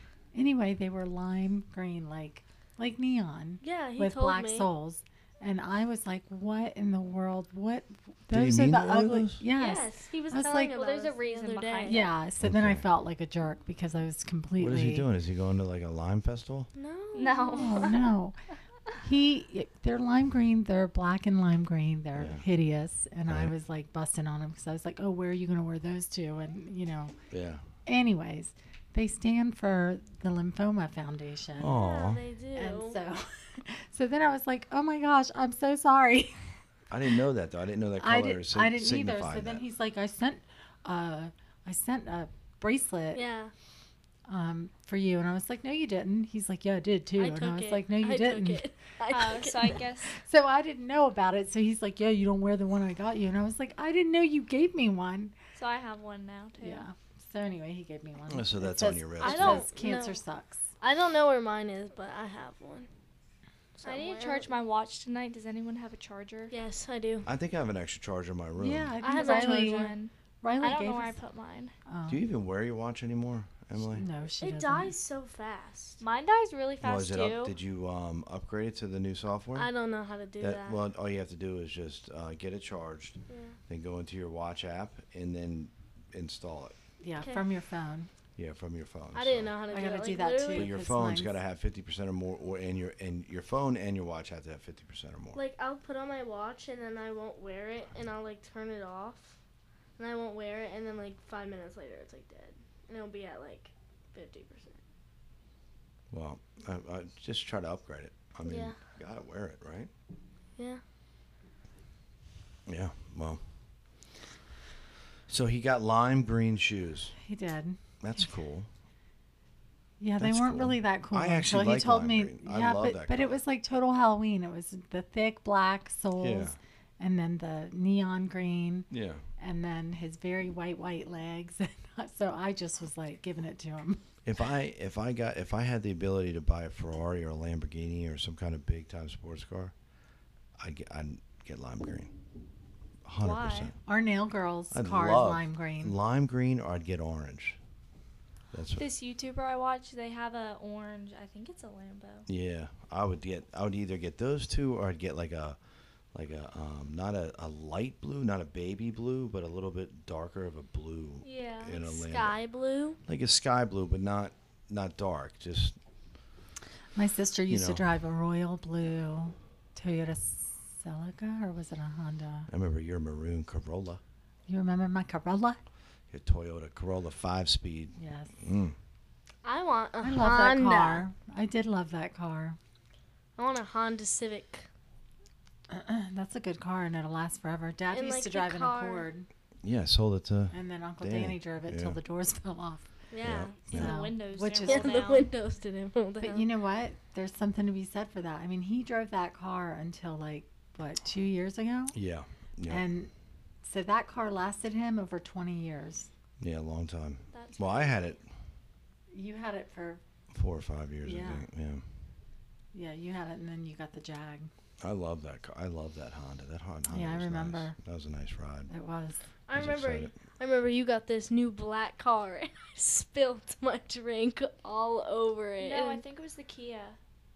Anyway, they were lime green, like like neon Yeah, he with told black me. soles. And I was what what in the world? What Did he those are mean the to order ugly. those? Yes. Yes, he was, I was telling like, about Well, there's us a reason the other behind day. it. Yeah. So then I Okay. felt like a jerk because I was completely. What is he doing? Is he going to like a lime festival? No. Oh No. no. He, they're lime green. They're black and lime green. They're Yeah. hideous, and I Right. was like busting on him because I was like, "Oh, where are you gonna wear those to?" And you know, Yeah. anyways, they stand for the Lymphoma Foundation, Oh, Yeah, they do. and so, so then I was like, "Oh my gosh, I'm so sorry." I didn't know that though. I didn't know that color I didn't, sig- I didn't either. So signified then that. he's like, "I sent, uh, I sent a bracelet yeah, um for you," and I was like, "No, you didn't." He's like, "Yeah, I did too," I and took I was it. like, "No, you I took didn't." Oh, it. I Uh, took so it. I guess So I didn't know about it. So he's like, "Yeah, you don't wear the one I got you," and I was like, "I didn't know you gave me one." so. I have one now too. Yeah. So anyway, he gave me one. Oh, so It that's on says- your wrist, it I says don't cancer know. sucks. I don't know where mine is, but I have one. I need Somewhere. to charge my watch tonight. Does anyone have a charger? Yes, I do. I think I have an extra charger in my room. Yeah, I think I have a Riley. charger. Riley I don't gave know where I us- put mine. oh. Do you even wear your watch anymore, Emily? No, she It doesn't. dies so fast. Mine dies really fast Was it too. up? Did you um, upgrade it to the new software? I don't know how to do that. Well, all you have to do is just uh, get it charged, Yeah. then go into your watch app, and then install it. Yeah, Okay. from your phone. Yeah, from your phone. I didn't so- know how to I do gotta it. do like, that too. But literally- your Because phone's mine's- got to have fifty percent or more, or and your and your phone and your watch have to have fifty percent or more. Like I'll put on my watch and then I won't wear it and I'll like turn it off, and I won't wear it and then like five minutes later it's like dead and it'll be at like fifty percent. Well, I, I just try to upgrade it. I mean, Yeah. you gotta wear it, right? Yeah. Yeah. Well. So he got lime green shoes. He did. That's cool. Yeah, they That's weren't cool. really that cool I until actually he like told lime me. green. I yeah, love but that but it color. was like total Halloween. It was the thick black soles, and then the neon green. Yeah. and then his very white white legs so i just was like giving it to him If I if I got if I had the ability to buy a Ferrari or a Lamborghini or some kind of big time sports car, I'd get I'd get lime green. A Hundred Why? percent. our nail girls I'd car love is lime green Lime green or I'd get orange. That's what, This YouTuber I watch, they have a orange. I think it's a Lambo. yeah. I would get I would either get those two or I'd get like a like a um, not a, a light blue, not a baby blue, but a little bit darker of a blue Yeah. in a Lambo. Sky blue. Like a sky blue, but not not dark. Just my sister used know. to drive a royal blue toyota celica or was it a honda I remember your maroon Corolla, you remember my corolla your Toyota Corolla five speed. yes Mm. I want a i love Honda. that car i did love that car I want a Honda Civic. that's a good car and it'll last forever dad And, used like, to the drive an car- accord Yeah, I sold it to. and then uncle Danny, danny, drove it yeah. till the doors fell off Yeah. And Yeah. the windows. Which is- didn't Yeah, roll Well, the down. windows didn't roll down. But you know what? There's something to be said for that. I mean, he drove that car until like what two years ago, Yeah, yeah, and so that car lasted him over 20 years. yeah, a long time. That's Well, I had it You had it for four or five years. I Yeah. think. Yeah, yeah, you had it, and then you got the Jag. I love that car. I love that Honda. That Hon- Honda. Yeah, I was nice. remember. That was a nice ride. It was I was remember. excited. I remember you got this new black car and I spilled my drink all over it. No, I And- think it was the Kia.